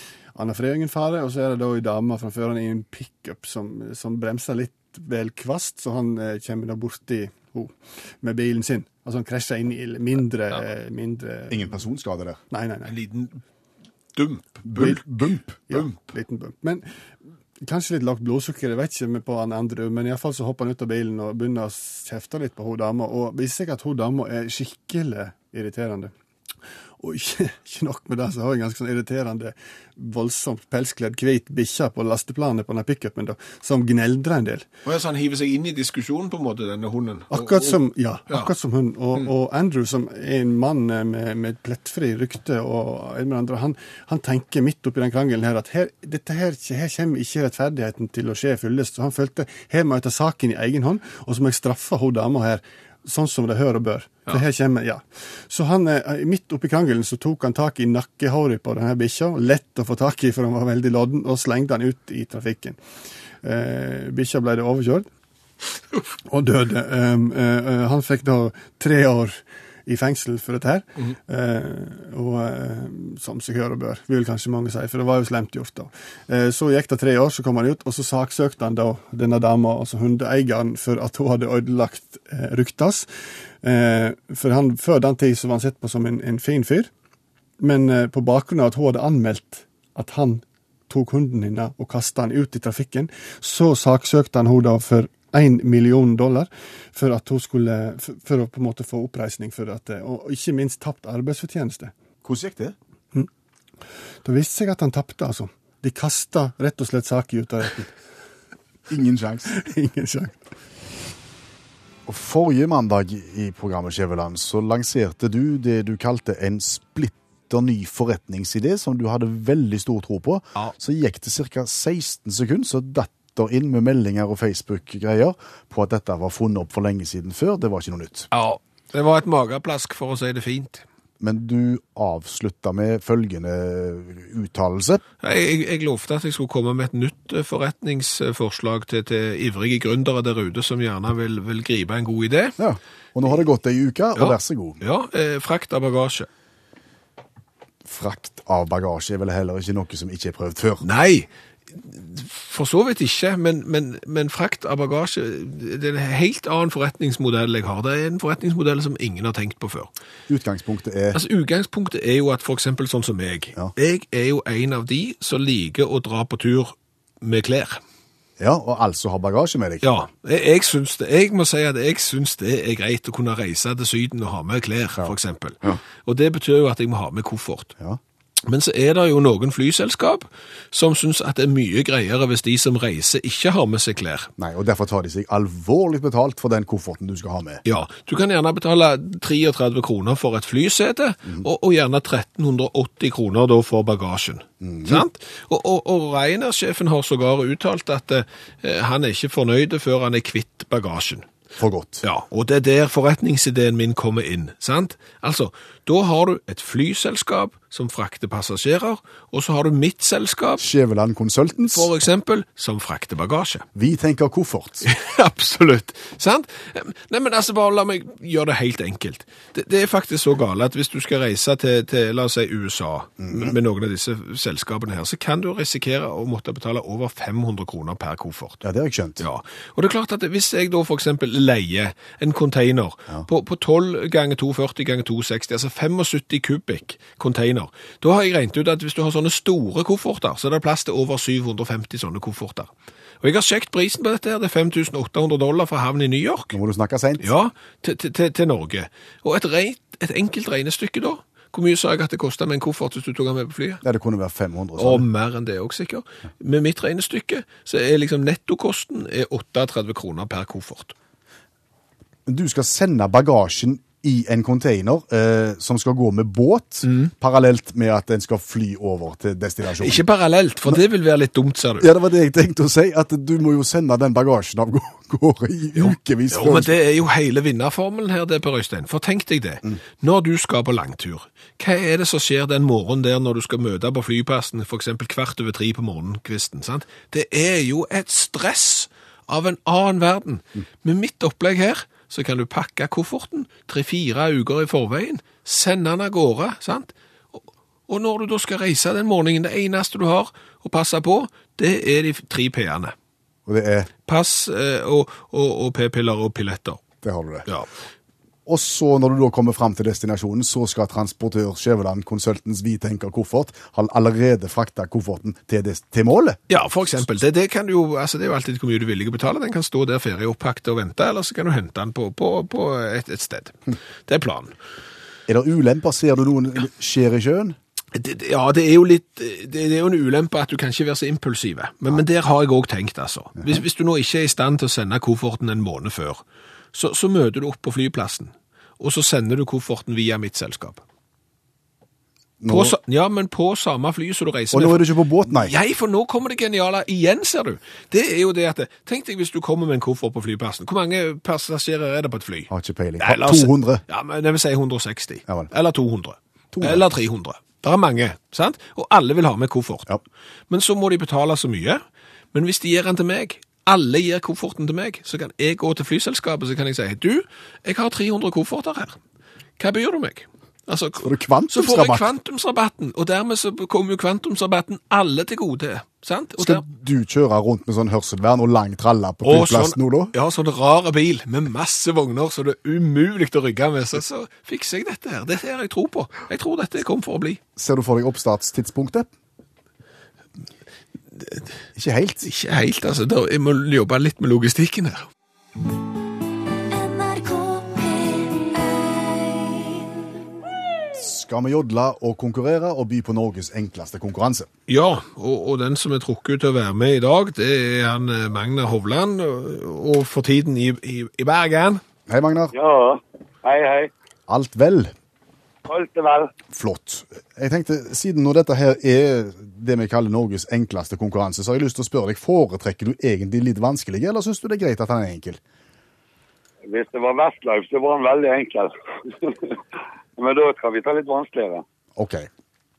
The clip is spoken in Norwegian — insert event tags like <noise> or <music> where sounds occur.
Han har fred og ingen fare, og så er det da ei dame framfor han i en pickup som, som bremser litt vel kvast, så han eh, kommer da borti henne med bilen sin. Altså han krasjer inn i mindre, eh, mindre Ingen personskade der. Nei, nei, nei. En liten dump. Bump. Bump. Ja, liten bump. Men kanskje litt lavt blodsukker, jeg vet ikke med på han andre, men iallfall så hopper han ut av bilen og begynner å kjefte litt på hun dama, og viser seg at hun dama er skikkelig irriterende. Og ikke, <laughs> ikke nok med det, så har jeg en ganske sånn irriterende, voldsomt pelskledd hvit bikkje på lasteplanet på denne pickupen, da, som gneldrer en del. Og så han hiver sånn seg inn i diskusjonen på en måte, denne hunden. Og- Akkurat og- som, ja, Ja. akkurat som hun. Og, og Andrew, som er en mann eh, med, med et plettfri rykte, og en med andre, han, han tenker midt oppi den krangelen her at her, dette her, her kommer ikke rettferdigheten til å skje fyllest. Så han følte her må jeg ta saken i egen hånd, og så må jeg straffe hun dama her. Sånn som det hør og bør. For her kommer, ja. Så han, eh, midt oppi krangelen så tok han tak i nakkehåret på denne bikkja, lett å få tak i for han var veldig lodden, og slengte han ut i trafikken. Eh, bikkja ble da overkjørt og døde. Um, eh, eh, han fikk da tre år i fengsel for dette her, Eh, og eh, som seg hør og bør, vil kanskje mange si, for det var jo slemt gjort da. Eh, så gikk det tre år, så kom han ut, og så saksøkte han da denne dama, altså hundeeieren, for at hun hadde ødelagt eh, ryktas. Eh, for han, før den tid så var han sett på som en, en fin fyr, men eh, på bakgrunn av at hun hadde anmeldt at han tok hunden hennes og kasta han ut i trafikken, så saksøkte han henne da for én million dollar for at hun skulle, for, for å på en måte få oppreisning for at, eh, og ikke minst tapt arbeidsfortjeneste. Hvordan gikk det? Det viste seg at han tapte, altså. De kasta rett og slett saken ut av retten. <laughs> Ingen sjans. Ingen sjanse. Og Forrige mandag i programmet Skjæveland så lanserte du det du kalte en splitter ny forretningsidé som du hadde veldig stor tro på. Ja. Så gikk det ca. 16 sekunder, så datt det inn med meldinger og Facebook-greier på at dette var funnet opp for lenge siden før. Det var ikke noe nytt. Ja, det var et mageplask, for å si det fint. Men du avslutta med følgende uttalelse. Jeg, jeg, jeg lovte at jeg skulle komme med et nytt eh, forretningsforslag til, til ivrige gründere der ute som gjerne vil, vil gripe en god idé. Ja. Og nå har det gått ei uke, og Ja. vær så god. Ja, eh, frakt av bagasje. Frakt av bagasje er vel heller ikke noe som ikke er prøvd før. Nei, for så vidt ikke, men, men, men frakt av bagasje det er en helt annen forretningsmodell jeg har. Det er en forretningsmodell som ingen har tenkt på før. Utgangspunktet er Altså, Utgangspunktet er jo at f.eks. sånn som meg. Ja. Jeg er jo en av de som liker å dra på tur med klær. Ja, og altså har bagasje med deg. Ja, jeg, jeg syns det. Jeg må si at jeg syns det er greit å kunne reise til Syden og ha med klær, for f.eks. Og det betyr jo at jeg må ha med koffert. Ja. Men så er det jo noen flyselskap som syns at det er mye greiere hvis de som reiser, ikke har med seg klær. Nei, og derfor tar de seg alvorlig betalt for den kofferten du skal ha med. Ja, du kan gjerne betale 33 kroner for et flysete, og, og gjerne 1380 kroner da for bagasjen. Sant? Og, og, og Reiner-sjefen har sågar uttalt at eh, han er ikke fornøyd før han er kvitt bagasjen. For godt. Ja, og det er der forretningsideen min kommer inn, sant? Altså, da har du et flyselskap som frakter passasjerer, og så har du mitt selskap, Skjæveland Consultants, for eksempel, som frakter bagasje. <laughs> vi tenker koffert. Absolutt, sant? Nei, men altså, bare la meg gjøre det helt enkelt. Det, det er faktisk så gale at hvis du skal reise til, til la oss si, USA med, med noen av disse selskapene her, så kan du risikere å måtte betale over 500 kroner per koffert. Ja, det har jeg skjønt. Ja, og det er klart at hvis jeg da for eksempel leier en container på, på 12 ganger 240 ganger 260, altså 75 kubikk container, da har jeg regnet ut at hvis du har sånne store kofferter, så er det plass til over 750 sånne kofferter. Og jeg har sjekt prisen på dette her, det er 5800 dollar fra havnen i New York, Nå må du snakke sent. ja, til, til, til, til Norge. Og et, rent, et enkelt regnestykke da, hvor mye sa jeg at det kostet med en koffert hvis du tok den med på flyet? Ja, det kunne være 500. sa Og du. mer enn det òg, sikkert. Med mitt regnestykke så er liksom nettokosten er 38 kroner per koffert. Men Du skal sende bagasjen i en container eh, som skal gå med båt, parallelt med at den skal fly over til destinasjonen. Mm. Ikke parallelt, for det vil være litt dumt, ser du. Ja, det var det jeg tenkte å si, at du må jo sende den bagasjen av gå- gårde i ukevis. Jo, før men den skal- Det er jo hele vinnerformelen her, det, Per Øystein. For tenk deg det. Når du skal på langtur, hva er det som skjer den morgenen der når du skal møte på flyplassen f.eks. kvart over tre på morgenkvisten? sant? Det er jo et stress av en annen verden. Med mitt opplegg her så kan du pakke kofferten tre-fire uker i forveien, sende den av gårde, sant? Og, og når du da skal reise den morgenen, det eneste du har å passe på, det er de tre P-ene. Og det er Pass eh, og, og, og p-piller og pilletter. Der har du det. Ja. Og så, når du da kommer fram til destinasjonen, så skal transportør Skjæveland Konsultens Hvitenker koffert ha allerede frakta kofferten til, des til målet. Ja, for eksempel. Det, det, kan du, jo- altså det er jo alltid hvor mye du er villig å betale. Den kan stå der ferieoppakket og vente, eller så kan du hente den på, på, på et, et sted. Det er planen. Er det ulemper? Ser du noen skjer i sjøen? Det, det- ja, det er jo litt Det, det er jo en ulempe at du kan ikke være så impulsive. Men, men der har jeg òg tenkt, altså. Hvis, hvis du nå ikke er i stand til å sende kofferten en måned før, så, så møter du opp på flyplassen, og så sender du kofferten via mitt selskap. Nå, På, sa- ja, men på samme fly som du reiser og med. nå er du ikke på båt, nei? Jeg, for nå kommer det geniale igjen, ser du. Det er jo det at Tenk deg hvis du kommer med en koffert på flyplassen. Hvor mange passasjerer er det på et fly? Har ikke peiling. Nei, la oss- 200. Ja, men det vil si 160. Ja vel. Eller 200. 200. Eller 300. Det er mange, sant? Og alle vil ha med koffert. Ja. Men så må de betale så mye. Men hvis de gir den til meg, alle gir kofferten til meg, så kan jeg gå til flyselskapet så kan jeg si du, jeg har 300 kofferter her. Hva byr du meg? Altså, du så får jeg kvantumsrabatt. kvantumsrabatten, og dermed så kommer jo kvantumsrabatten alle til gode. sant? Og Skal der- du kjøre rundt med sånn hørselvern og lang tralle på og flyplassen nå, da? ja, sånn rare bil med masse vogner så det er umulig å rygge med. Så, så fikser jeg dette her. Dette er jeg tror på. Jeg tror dette kom for å bli. Ser du for deg oppstartstidspunktet? Ikke helt. Ikke helt, altså. Da, jeg må jobbe litt med logistikken her. NRK P1 Skal vi jodle og konkurrere og by på Norges enkleste konkurranse? Ja, og, og den som er trukket ut til å være med i dag, det er han eh, Magne Hovland, og, og for tiden i, i, i Bergen. Hei, Magnar. Ja, hei, hei. Alt vel? Alt er vel. Flott. Jeg tenkte, Siden nå dette her er det vi kaller Norges enkleste konkurranse, så har jeg lyst til å spørre deg, foretrekker du egentlig litt vanskelige, eller syns du det er greit at han er enkel? Hvis det var Westlife, så var han veldig enkel. <laughs> Men da kan vi ta litt vanskeligere. OK.